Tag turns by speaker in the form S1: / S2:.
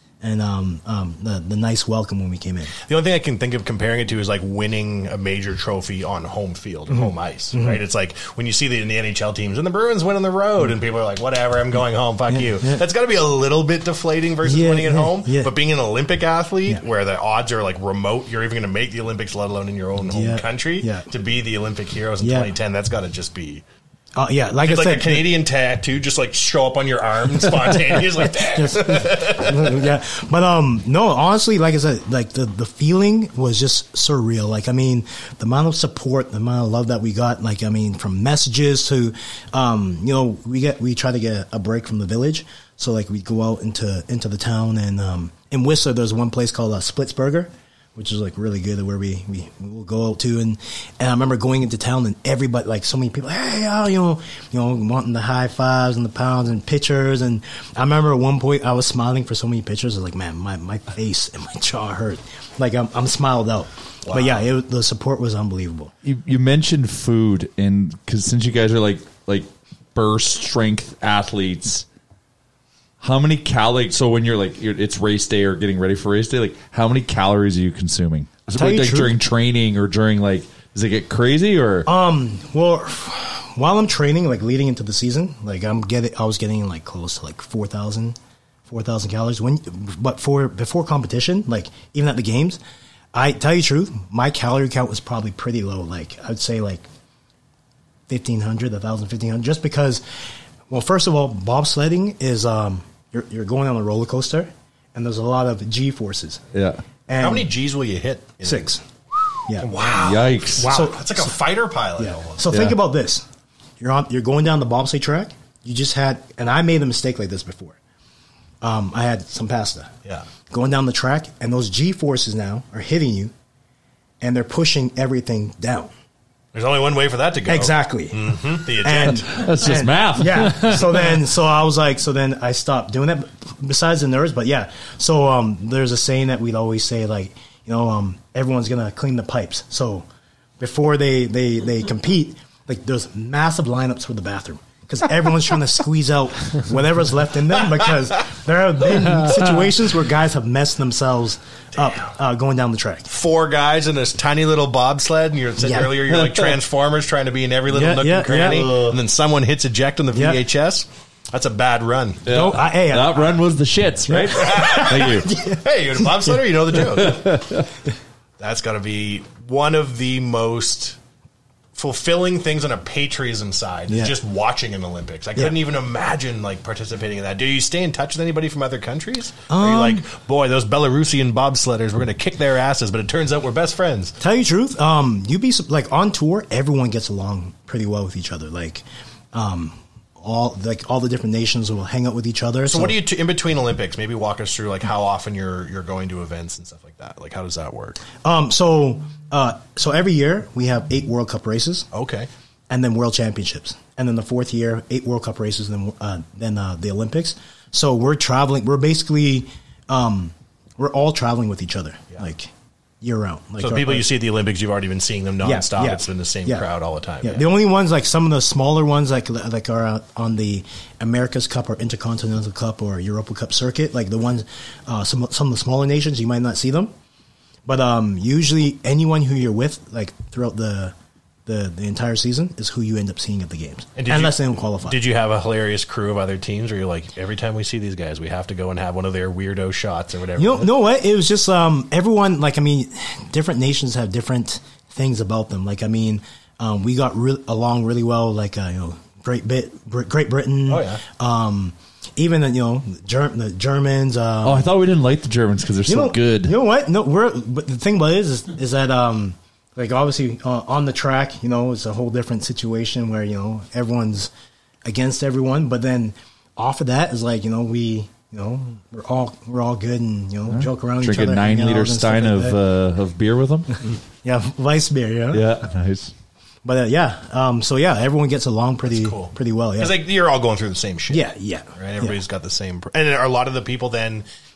S1: and um um the the nice welcome when we came in.
S2: The only thing I can think of comparing it to is like winning a major trophy on home field or
S1: Mhm.
S2: home ice,
S1: Mhm.
S2: right? It's like when you see the, the NHL teams and the Bruins win on the road, and people are like, "Whatever, I'm going home. Fuck you."
S1: yeah.
S2: That's got to be a little bit deflating versus
S1: Yeah,
S2: winning at
S1: yeah,
S2: home.
S1: yeah.
S2: But being an Olympic athlete, where the odds are like remote, you're even going to make the Olympics, let alone in your own
S1: Yeah,
S2: home country.
S1: yeah.
S2: To be the Olympic heroes in
S1: Yeah.
S2: 2010, that's got to just be.
S1: Uh, yeah, like
S2: it's
S1: I
S2: like
S1: said,
S2: a Canadian tattoo, just like show up on your arm spontaneous, like
S1: Yes. yeah, but um, no, honestly, like I said, like the the feeling was just surreal. Like I mean, the amount of support, the amount of love that we got. Like I mean, from messages to, um, you know, we get we try to get a break from the village, so like we go out into into the town and um in Whistler, there's one place called uh, Splitsburger. Which is like really good, where we, we, we will go out to, and, and I remember going into town and everybody like so many people, hey, oh, you know, you know, wanting the high fives and the pounds and pictures. And I remember at one point I was smiling for so many pictures. I was like, man, my, my face and my jaw hurt. Like I'm, I'm smiled out. But yeah, it, was- the support was unbelievable.
S3: You, you mentioned food, and because since you guys are like like burst strength athletes, how many cal like so when you're like you're, it's race day or getting ready for race day, like how many calories are you consuming? Is it
S1: Tell
S3: like,
S1: you
S3: like,
S1: truth-
S3: during training or during like does it get crazy or
S1: Um, well, while I'm training, like leading into the season, like I'm getting, I was getting like close to like 4,000, 4,000 calories. When, but for before competition, like even at the games, I tell you the truth, my calorie count was probably pretty low. Like I'd say like 1,500, 1,000, 1,500, just because. Well, first of all, bobsledding is um, you're you're going on a roller coaster, and there's a lot of G forces.
S3: yeah?
S1: And
S2: How many G's will you hit?
S1: Six. Yeah.
S2: Wow.
S3: Yikes.
S2: Wow.
S1: So-
S2: That's like a fighter pilot almost.
S1: So think
S2: Yeah.
S1: about this: you're on, you're going down the bobsleigh track. You just had, and I made a mistake like this before. Um, I had some pasta
S2: Yeah.
S1: going down the track, and those G forces now are hitting you, and they're pushing everything down.
S2: There's only one way for that to go.
S1: Exactly.
S2: hmm The
S1: And
S2: agenda.
S1: and- Yeah. So then, so I was like, so then I stopped doing that. Besides the nerves, but yeah. So um, there's a saying that we'd always say, like, you know, um, everyone's gonna clean the pipes. So before they they they compete, like, there's massive lineups for the bathroom. Because everyone's trying to squeeze out whatever's left in them. Because there have been situations where guys have messed themselves up uh, going down the track.
S2: Four guys in this tiny little bobsled, and you're saying
S1: Yeah.
S2: earlier you're like Transformers trying to be in every little
S1: Yeah,
S2: nook
S1: yeah,
S2: and cranny,
S1: yeah.
S2: and then someone hits eject on the
S1: Yeah.
S2: VHS. That's a bad run.
S1: No, I- hey, I-
S3: that run was the shits, right? Thank you.
S2: hey, you're a bobsledder, you know the joke. That's got to be one of the most fulfilling things on a patriotism side. is
S1: Yeah.
S2: Just watching an Olympics, I
S1: Yeah.
S2: couldn't even imagine like participating in that. Do you stay in touch with anybody from other countries? Are you
S1: Um,
S2: like, boy, those Belarusian bobsledders, we're going to kick their asses, but it turns out we're best friends.
S1: Tell you the truth, um, you be sup- like on tour, everyone gets along pretty well with each other. Like, um, all like all the different nations will hang out with each other.
S2: So, what do you t- in between Olympics? Maybe walk us through like how often you're you're going to events and stuff like that. Like how does that work?
S1: Um, so, uh, so every year we have eight World Cup races.
S2: Okay.
S1: and then world championships, and then the fourth year, eight World Cup races, and then uh, then uh, the Olympics. So we're traveling. We're basically um, we're all traveling with each other, like year round. Like
S2: so the
S1: our-
S2: people you see at the Olympics, you've already been seeing them
S1: Yeah,
S2: nonstop.
S1: yeah.
S2: it's been the same
S1: Yeah.
S2: crowd all the time.
S1: Yeah, the only ones like some of the smaller ones like like are uh, on the America's Cup or Intercontinental Cup or Europa Cup circuit. Like the ones, uh, some some of the smaller nations you might not see them, but um, usually anyone who you're with like throughout the the, the entire season is who you end up seeing at the games,
S2: And did
S1: unless
S2: you-
S1: they don't qualify.
S2: Did you have a hilarious crew of other teams where you're like, every time we see these guys, we have to go and have one of their weirdo shots or whatever?
S1: You know, you know what? It was just um, everyone. Like, I mean, different nations have different things about them. Like, I mean, um, we got re- along really well. Like, uh, you know, Great Bit, Br- Great Britain.
S3: Oh, yeah.
S1: Um, even the, you know, Ger- the Germans. Um,
S3: oh, I thought we didn't like the Germans because they're so
S1: you know,
S3: good.
S1: You know what? No, we're but the thing about it is is, is that um like obviously uh, on the track, you know, it's a whole different situation where you know everyone's against everyone, but then off of that is like you know we you know we're all we're all good and you know joke around each
S3: Drink a
S1: other, hang
S3: nine
S1: out
S3: liter
S1: and stuff
S3: stein
S1: like
S3: of
S1: that.
S3: uh, of beer with them.
S1: yeah vice beer yeah
S3: yeah, nice.
S1: but uh, yeah um so yeah everyone gets along pretty pretty well oh, yeah
S2: It's like you're all going through the same shit.
S1: Yeah, yeah,
S2: Right? Everybody's got the same. pr- And there are a lot of the people then